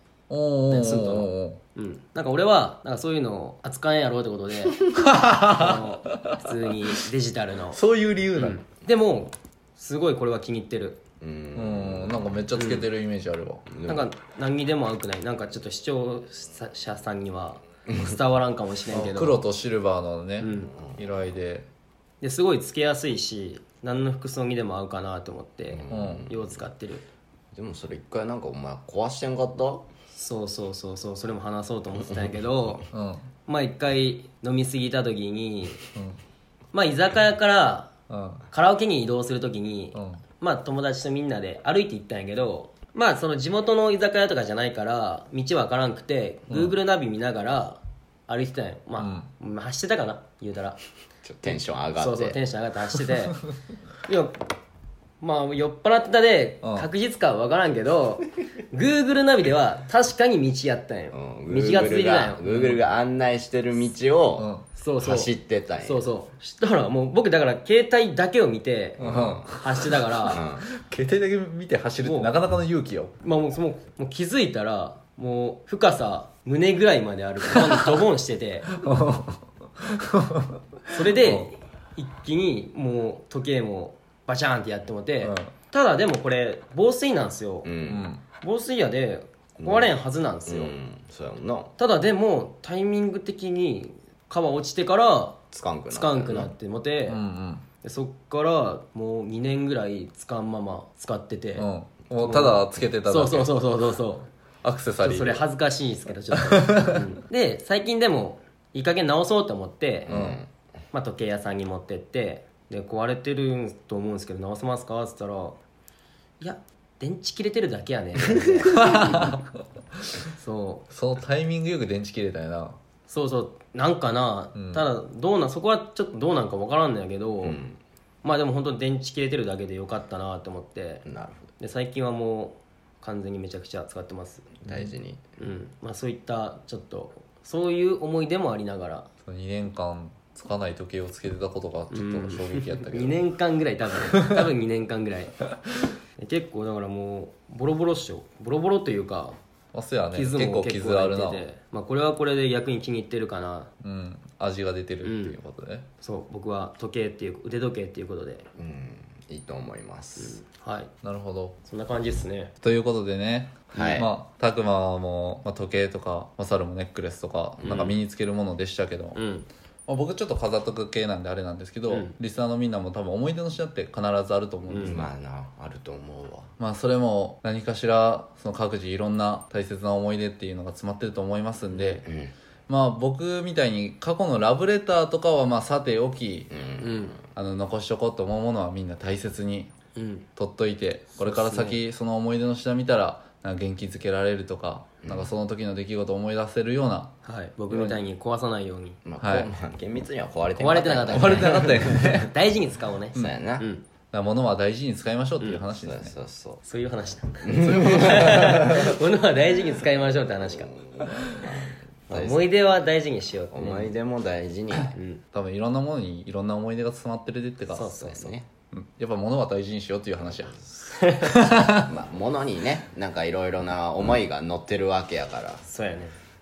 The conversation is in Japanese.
おーおーおスントのーおうん、なんか俺はなんかそういうのを扱えんやろうってこと であの普通にデジタルのーそういう理由なのでもすごいこれは気に入ってるううんんなんかめっちゃつけてるイメージあるわ、なんか何にでも合うくないなんかちょっと視聴者さんには伝わらんかもしれんけあど黒とシルバーのね、ん色合いでですごいつけやすいし何の服装にでも合うかなと思って、うんよう使ってるでもそれ一回なんかお前壊してんかったそうそうそうそうそれも話そうと思ってたんやけど うんうんまあ一回飲み過ぎた時にまあ居酒屋からうんカラオケに移動する時に、うんまあ友達とみんなで歩いて行ったんやけどまあその地元の居酒屋とかじゃないから道分からんくて Google ナビ見ながら歩いてたんよまあ、まあ走ってたかな言うたらちょっとテンション上がってそうそうテンション上がって走って ていやまあ酔っ払ってたでうん確実かは分からんけど Google ナビでは確かに道やったんよ、うん道がついてたんよ Google が案内してる道うんをそうそう走ってたんやそうそうしたらもう僕だから携帯だけを見てうん走ってたから、携帯だけ見て走るってなかなかの勇気よまあもうそのもう気づいたらもう深さ胸ぐらいまであるドボンドボンして てそれで一気にもう時計もバチャーンってやってもて、うんただでもこれ防水なんですよ、うんう防水やで壊れんはずなんですうよ、んそうやもんなただでもタイミング的に皮落ちてからつかんくなったつかんくなってもて、うんうんでそっからもう2年ぐらいつかんまま使ってて、うんもうただつけてただけそうそうそうそうそうそうアクセちサょっとリーそれ恥ずかしいんですけどちょっ と、うんで最近でもいい加減直そうと思って、うんまあ、時計屋さんに持ってってで壊れてると思うんですけど直せますかっつったら「いや電池切れてるだけ やね」そうそのタイミングよく電池切れたよなそうそうなんかな、うんただどうなそこはちょっとどうなんか分からんのやけど、うんまあでも本当に電池切れてるだけでよかったなと思ってなるほで最近はもう完全にめちゃくちゃ使ってますど大事にうんまあ、そういったちょっとそういう思い出もありながらその2年間つかない時計をつけてたことがちょっと衝撃やったけど2年間ぐらい多 分多分2年間ぐらい結構だからもうボロボロっしょボロボロというかあそうやね傷結も構結傷構あ入るってなてまあ、これはこれで逆に気に入ってるかなうん味が出てるっていうことねそう僕は時計っていう腕時計っていうことでうんいいと思いますはいなるほどそんな感じですねということでね、はいまあ拓磨も、まあ、時計とかマサルもネックレスとかなんか身につけるものでしたけど、うんまあ、僕ちょっと飾っとく系なんであれなんですけど、うんリスナーのみんなも多分思い出の品って必ずあると思うんです、まあなあると思うわまあそれも何かしらその各自いろんな大切な思い出っていうのが詰まってると思いますんで、んまあ僕みたいに過去のラブレターとかはまあさておき、うんあの残しとこうと思うものはみんな大切にうん取っといてこれから先その思い出の品見たらなんか元気づけられるとか,、なんかその時の出来事を思い出せるようなはい僕みたいに壊さないようにまあこはいうまあ厳密には壊れて壊れてなかったた壊れてなかったよね 大事に使おうね、そうやなうんだものは大事に使いましょうっていう話そですうね、そうそうそういう話だ物は大事に使いましょうって話かまあ思い出は大事にしようってね思い出も大 事に多分いろんなものにいろんな思い出が詰まってるでってかそうそうそうねうんやっぱ物は大事にしようっていう話やまあ物にねなんかいろいろな思いが乗ってるわけやからそうやね